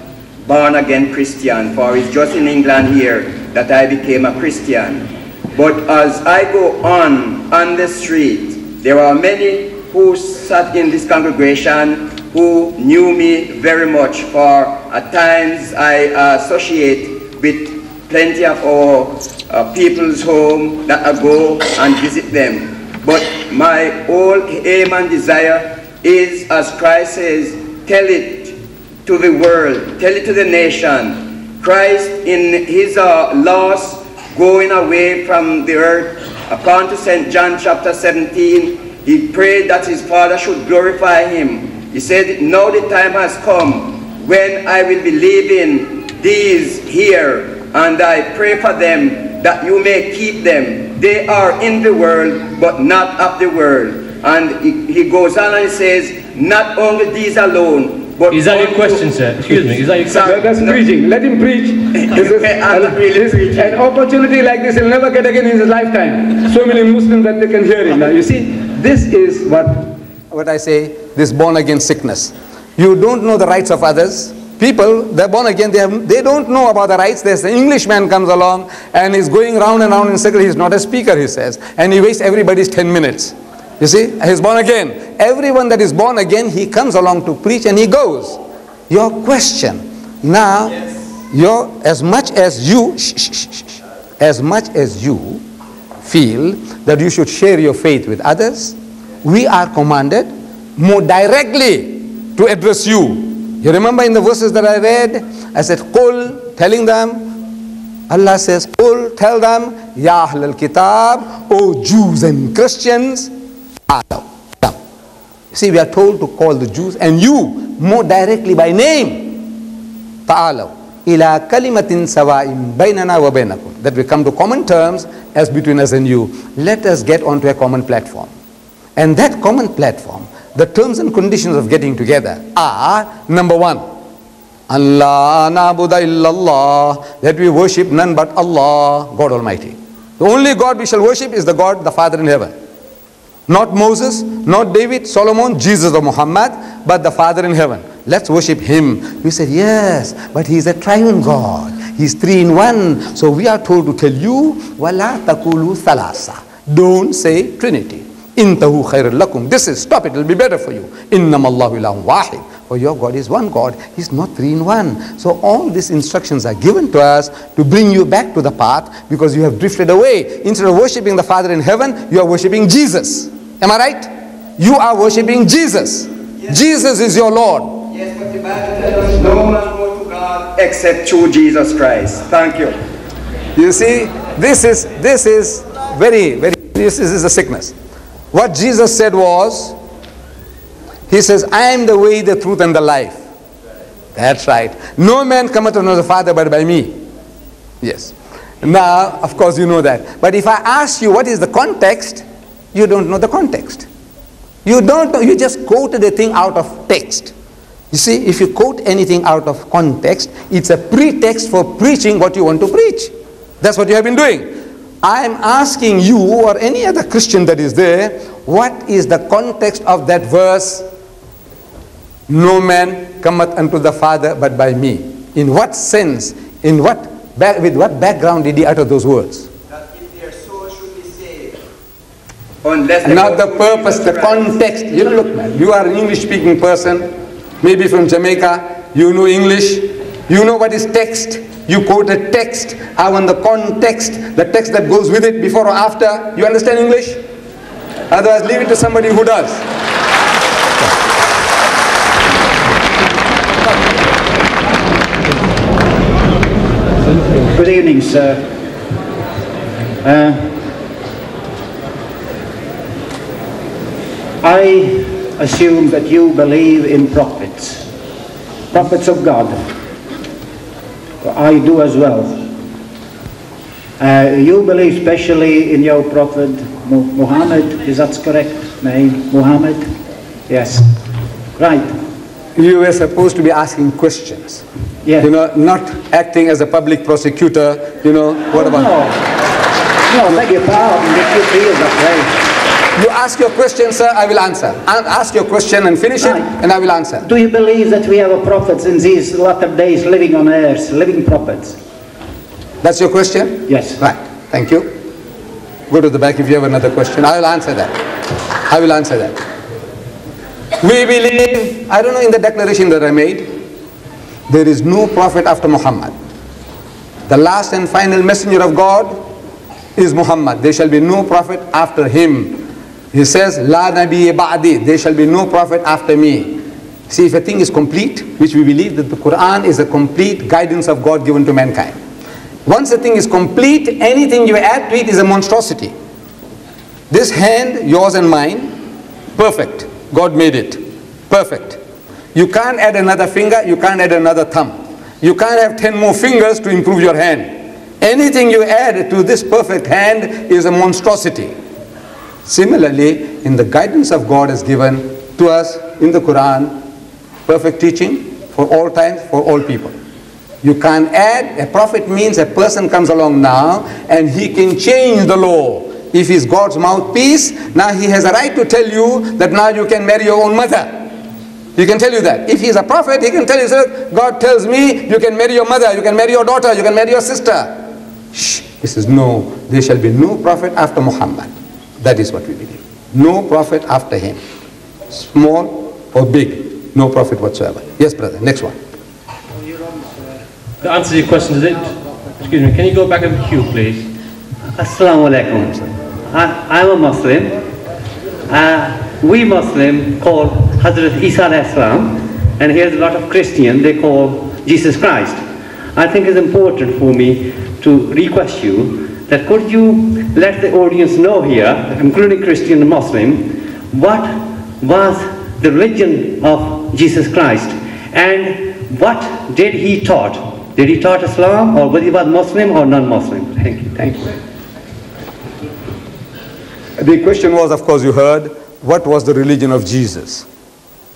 born again Christian, for it's just in England here that I became a Christian. But as I go on, on the street, there are many who sat in this congregation who knew me very much, for at times I associate with plenty of our uh, people's home that I go and visit them. But my whole aim and desire is, as Christ says, tell it to the world, tell it to the nation. Christ, in his uh, loss, going away from the earth, upon to St. John chapter 17, he prayed that his Father should glorify him. He said, Now the time has come when I will be leaving these here, and I pray for them that you may keep them. They are in the world, but not of the world. And he, he goes on and he says, Not only these alone, but Is that your question, sir? Excuse me. Is that your That- That's preaching. Let him preach. This is, this- an opportunity like this he'll never get again in his lifetime. So many Muslims that they can hear him. Now, you see, this is what what I say, this born again sickness. You don't know the rights of others. People, they're born again, they, have, they don't know about the rights. There's an Englishman comes along and he's going round and round in circle. He's not a speaker, he says. And he wastes everybody's 10 minutes. You see, he's born again. Everyone that is born again, he comes along to preach and he goes. Your question now, your as much as you, shh, shh, shh, shh, as much as you feel that you should share your faith with others, we are commanded more directly to address you. You remember in the verses that I read, I said, Qul, telling them, Allah says, Qul, tell them, Ya Ahlul Kitab, O Jews and Christians, Ta'alaw. See, we are told to call the Jews and you more directly by name. Ta'alaw. Ila kalimatin sawa'im bainana wa bainakum. That we come to common terms as between us and you. Let us get onto a common platform. And that common platform, the terms and conditions of getting together are number one, Allah na'budu illallah, that we worship none but Allah, God Almighty. The only God we shall worship is the God, the Father in heaven. Not Moses, not David, Solomon, Jesus or Muhammad, but the Father in heaven. Let's worship Him. We said, yes, but He's a triune God. He's three in one. So we are told to tell you, wala takulu thalasa. Don't say Trinity. Intahu khairul lakum. This is, stop it, it'll be better for you. Innam Allahu ilahun wahid. For your God is one God. He's not three in one. So all these instructions are given to us to bring you back to the path because you have drifted away. Instead of worshipping the Father in heaven, you are worshipping Jesus. Am I right? You are worshipping Jesus. Jesus is your Lord. Yes, but the no man go to God except through Jesus Christ. Thank you. You see, this is this is very, very this is, this is a sickness. What Jesus said was, He says, I am the way, the truth, and the life. That's right. No man cometh unto the Father but by me. Yes. Now, of course, you know that. But if I ask you what is the context, you don't know the context. You don't know, you just quoted a thing out of text. You see, if you quote anything out of context, it's a pretext for preaching what you want to preach. That's what you have been doing. I am asking you or any other Christian that is there, what is the context of that verse? No man cometh unto the Father but by me. In what sense, in what, back, with what background did he utter those words? Unless Not the purpose, the context. You know, look, man, you are an English speaking person, maybe from Jamaica, you know English. You know what is text? You quote a text. I want the context, the text that goes with it before or after. You understand English? Otherwise, leave it to somebody who does. Good evening, sir. Uh, I assume that you believe in prophets, prophets of God. I do as well. Uh, you believe specially in your prophet Muhammad, is that correct name? Muhammad? Yes. Right. You were supposed to be asking questions. Yeah. You know, not acting as a public prosecutor. You know, what about? No. No, beg your pardon if you feel that way. You ask your question, sir, I will answer. Ask your question and finish it, and I will answer. Do you believe that we have a prophets in these latter days living on earth, living prophets? That's your question? Yes. Right. Thank you. Go to the back if you have another question. I will answer that. I will answer that. We believe, I don't know in the declaration that I made, there is no prophet after Muhammad. The last and final messenger of God is Muhammad. There shall be no prophet after him. He says, La ba'di, there shall be no prophet after me. See, if a thing is complete, which we believe that the Quran is a complete guidance of God given to mankind. Once a thing is complete, anything you add to it is a monstrosity. This hand, yours and mine, perfect. God made it. Perfect. You can't add another finger, you can't add another thumb. You can't have 10 more fingers to improve your hand. Anything you add to this perfect hand is a monstrosity. Similarly, in the guidance of God is given to us in the Quran, perfect teaching for all times, for all people. You can't add, a prophet means a person comes along now and he can change the law. If he's God's mouthpiece, now he has a right to tell you that now you can marry your own mother. He can tell you that. If he's a prophet, he can tell you, sir, God tells me you can marry your mother, you can marry your daughter, you can marry your sister. Shh. He says, no, there shall be no prophet after Muhammad. That is what we believe. No prophet after him. Small or big, no prophet whatsoever. Yes, brother, next one. To answer to your question, is it? Excuse me, can you go back in the queue, please? Assalamu alaikum. I, I'm a Muslim. Uh, we Muslim call Hazrat Isa alayhi salam, and here's a lot of Christian, they call Jesus Christ. I think it's important for me to request you that could you let the audience know here, including Christian and Muslim, what was the religion of Jesus Christ and what did he taught? Did he taught Islam or whether he was Muslim or non-Muslim? Thank you. Thank you. The question was, of course, you heard, what was the religion of Jesus?